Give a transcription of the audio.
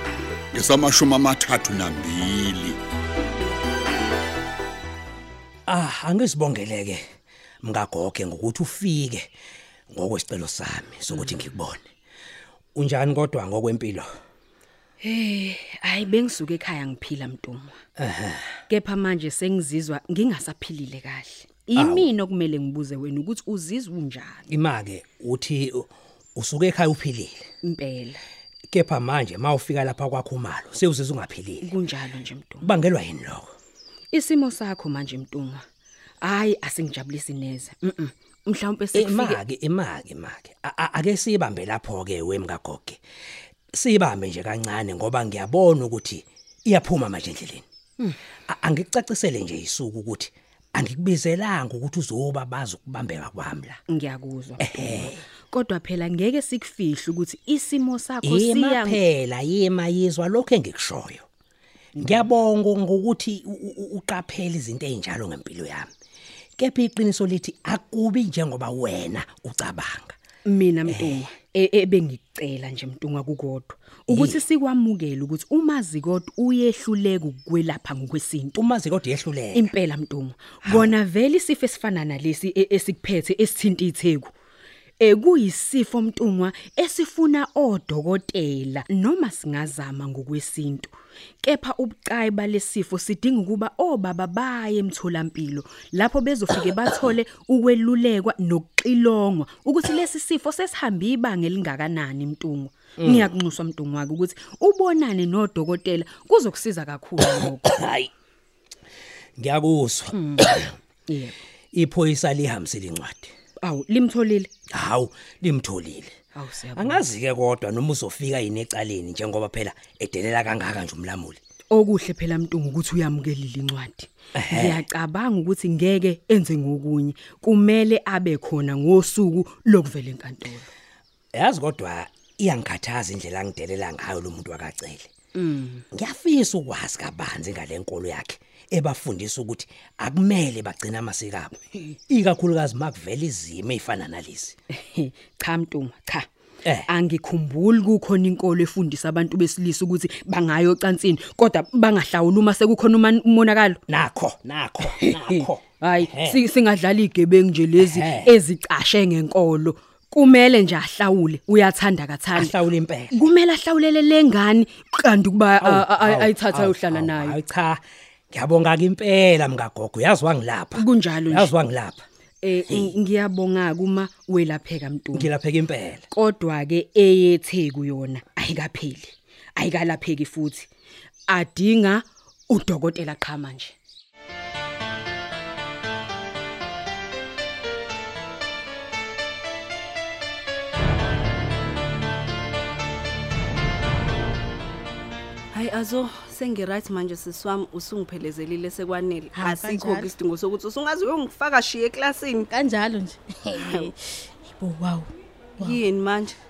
ngesamashumi amathathu nambili Ah, angisibongeleke mngagoge ngokuthi ufike ngokwesicelo sami sokuthi ngikubone. Unjani kodwa ngokwempilo? Hey, ayi bengisuka Eh, ekhaya ngiphila mntumwa. Kepha manje sengizizwa ngingasaphilile kahle. Yimini okumele ngibuze wena ukuthi uzizwa unjani Imake uthi u- usuke ekhaya uphilile. impela. Kepha manje mawufika lapha kwakho umalo, sewuzizwa ungaphilile. Kunjalo nje mntumwa. Kubangelwa yini lokho? Isimo sakho manje mntumwa. Hayi asingijabulisi neze. Mhm. Mhlawumbe Eh, sekufike Imake, imake, imake. A- a- Ake sibambe lapho ke wemngagoge. Sibambe nje kancane ngoba ngiyabona ukuthi iyaphuma manje endleleni. A- Angikucacisele nje isuku ukuthi angikubizelanga ukuthi uzoba bazi ukubambeka kwami la. ngiyakuzwa mntumwa. Kodwa phela ngeke sikufihle ukuthi isimo sakho siya Yima phela yima yizwa lokho engikushoyo. Ngiyabonga ngokuthi u- u- u- uqaphele izinto ezinjalo ngempilo yami. Kepha iqiniso lithi akubi njengoba wena ucabanga. mina mntunga ebengicela nje mntunga kukodwa ukuthi sikwamukele ukuthi uma zikodwa uyehluleka ukwelapha ngokwesintu Uma zikode yehluleka. impela mntunga kona vele isifo esifana nalesi e- esikuphethe esithinta itheku Eh kuyisifo mntunwa esifuna odokotela noma singazama ngokwesintu kepha ubucayi balesifo sidinga ukuba obaba baye emtholampilo lapho bezofike bathole ukwelulekwa nokuxilongwa ukuthi lesi sifo sesihamba ibanga elingakanani mntunwa ngiyakunxuswa mntunwa ukuthi ubonane nodokotela kuzokusiza kakhulu lokho Hayi. Ngiyakuzwa. yebo Iphoyisa lihambisile incwadi. Awu limtholile. Hawu, limtholile. Awu siyabonga. Angazi ke kodwa noma uzofika yini ecaleni njengoba phela edelela kangaka nje umlamuli. Okuhle phela mntungu ukuthi uyamukelile incwadi. Ngiyacabanga ukuthi ngeke enze ngokunye. Kumele abe khona ngosuku lokuvela enkantolo. Yazi kodwa iyangikhathaza indlela angidelela ngayo lo muntu wakacele. Mm. Ngiyafisa ukwazi kabanzi ngalenkolo yakhe ebafundisa ukuthi akumele bagcina amasiko abo. Ikakhulukazi makuvela izimo ezifana nalezi. Cha mntungu, cha. Eh. Angikhumbuli kukhona inkolo efundisa abantu besilisa ukuthi bangayo ocansini kodwa bangahlawula uma sekukhona uma- umonakalo. Nakho, nakho, nakho. Hayi Ehhe. si- singadlala igebengu nje lezi Ehhe. ezicashe ngenkolo. Kumele nje ahlawule uyathanda kathanda. ahlawula impela. kumele ahlawulele lengane kanti kuba Awu, a- a- awu, ayithatha awu, uhlala awu, nayo Hayi cha. Ngiyabonga ke impela mngagogo, yazi wangilapha. Kunjalo nje. Yazi wangilapha. eh ng- ngiyabonga kuma welapheka mntu Ngilapheka impela. kodwa ke eyetheku yona ayikapheli ayikalapheki futhi adinga udokotela qhama nje hayi azo sengiright manje sisi wami usungiphelezelile sekwanele Ha, asikho kanjalo. ke isidingo sokuthi usungaze uyongifaka shiye eklasini kanjalo nje hayibo wow yini manje